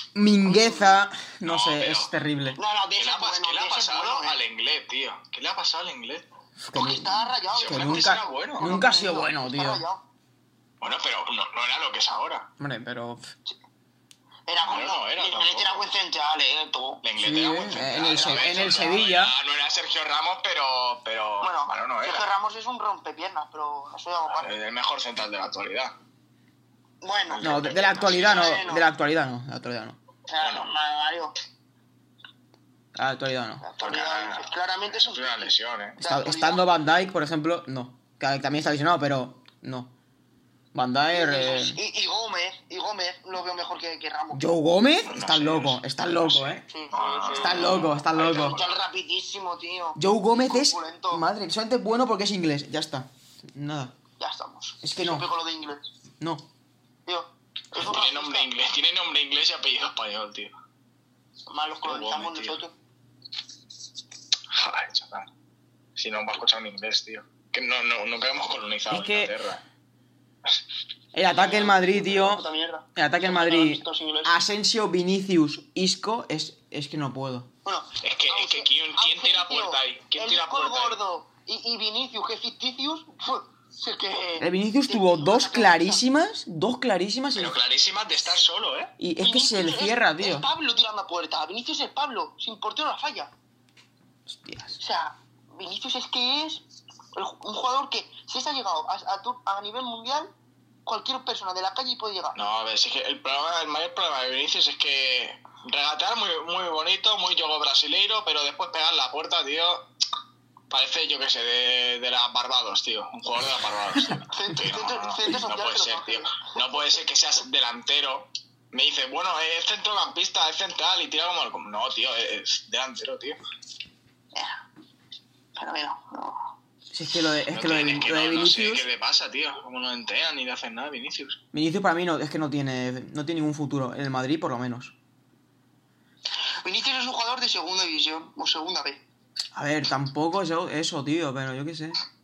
Mingueza, no Ah, No, sé, pero- es terrible. no, de ¿Qué ese le ha, es pas- bueno, qué le ha de ese es pasado bueno, eh. al inglés, tío? ¿Qué le ha pasado al inglés? Que Porque nu- está rayado. Sí, que Hombre, pues nunca, era bueno. nunca ha sido bueno, Está tío. rayado. Bueno, pero no, no era lo que es ahora. Hombre, pero... pff, Era No, bueno. no, era el inglés tampoco. era buen central, eh, tú. El inglés Sí, era eh, buen central, en el Se- era en el buen Sevilla. central, No era Sergio Ramos, pero, pero Bueno, malo no Sergio era. Ramos es un rompepiernas, pero eso ya va para. El mejor central de la actualidad. Bueno, No, de, de la actualidad no, de la actualidad no, de la actualidad no. o sea, no, Mario. A la actualidad no. Actualidad, Porque, claramente es Es un una friki. lesión, ¿eh? Está- estando Van Dyke, por ejemplo, no. Que también está lesionado, pero no. Van Dyke. eh, Y, y Gómez, y Gómez lo veo mejor que, que Ramos. Joe Gómez, No estás sé, loco, no sé, estás no loco, sé. eh. Sí, sí, Ah, sí. Estás loco, estás loco. Está rapidísimo, tío. Joe Gómez es. Corpulento. Madre, solamente es bueno porque es inglés, ya está. Nada, Ya estamos. Es que no. Siempre con lo de inglés. no. Tío, es un Tiene nombre racista. inglés, tiene nombre inglés y apellido español, tío. Más los colonizamos Gómez, tío. nosotros. Joder, chaval. Si no vas a escuchar en inglés, tío. Que no, no, nunca hemos colonizado Es que- Inglaterra. El ataque en Madrid, tío. Puta mierda. El ataque en Son Madrid. Ah. todos ingleses. Asensio, Vinicius, Isco, es, es que no puedo. Bueno, Es que- es que ¿quién- quién Auge- tira Augencio, puerta ahí? ¿Quién el tira Nicol puerta ahí? gordo y, y Vinicius, que es ficticius. fu, si es que- Eh, El Eh, Vinicius si tuvo es que- dos clarísimas, dos clarísimas y, Pero clarísimas de estar solo, ¿eh? y es que se le Vinicius es- cierra, Es tío. Pablo tirando a puerta. Vinicius es Pablo, sin portero la falla. Hostias. O sea, Vinicius es que es el ju- un jugador que, si se ha llegado a, a tu- a nivel mundial, cualquier persona de la calle puede llegar. No, a ver, si es que el, problema, el mayor problema de Vinicius es que regatear muy, muy bonito, muy yogo brasileiro, pero después pegar la puerta, tío, parece, yo que sé, de, de las Barbados, tío. Un jugador de las Barbados, tío. Centro- Tío, no, centro- no, centro no social puede se lo ser, coge. tío. No puede ser que seas delantero. Me dice, bueno, eh, es centrocampista, es central y tira como el... No, tío, es delantero, tío. Pero bueno, no. Si es que lo de, es No que lo de, tiene- Vin- que lo de no- no sé Vinicius. ¿Qué le pasa, tío? Como no entrenan ni le hacen nada, Vinicius. Vinicius para mí no, es que no tiene, no tiene ningún futuro. En el Madrid, por lo menos. Vinicius es un jugador de segunda división o segunda B. A ver, tampoco eso, eso tío, pero yo qué sé.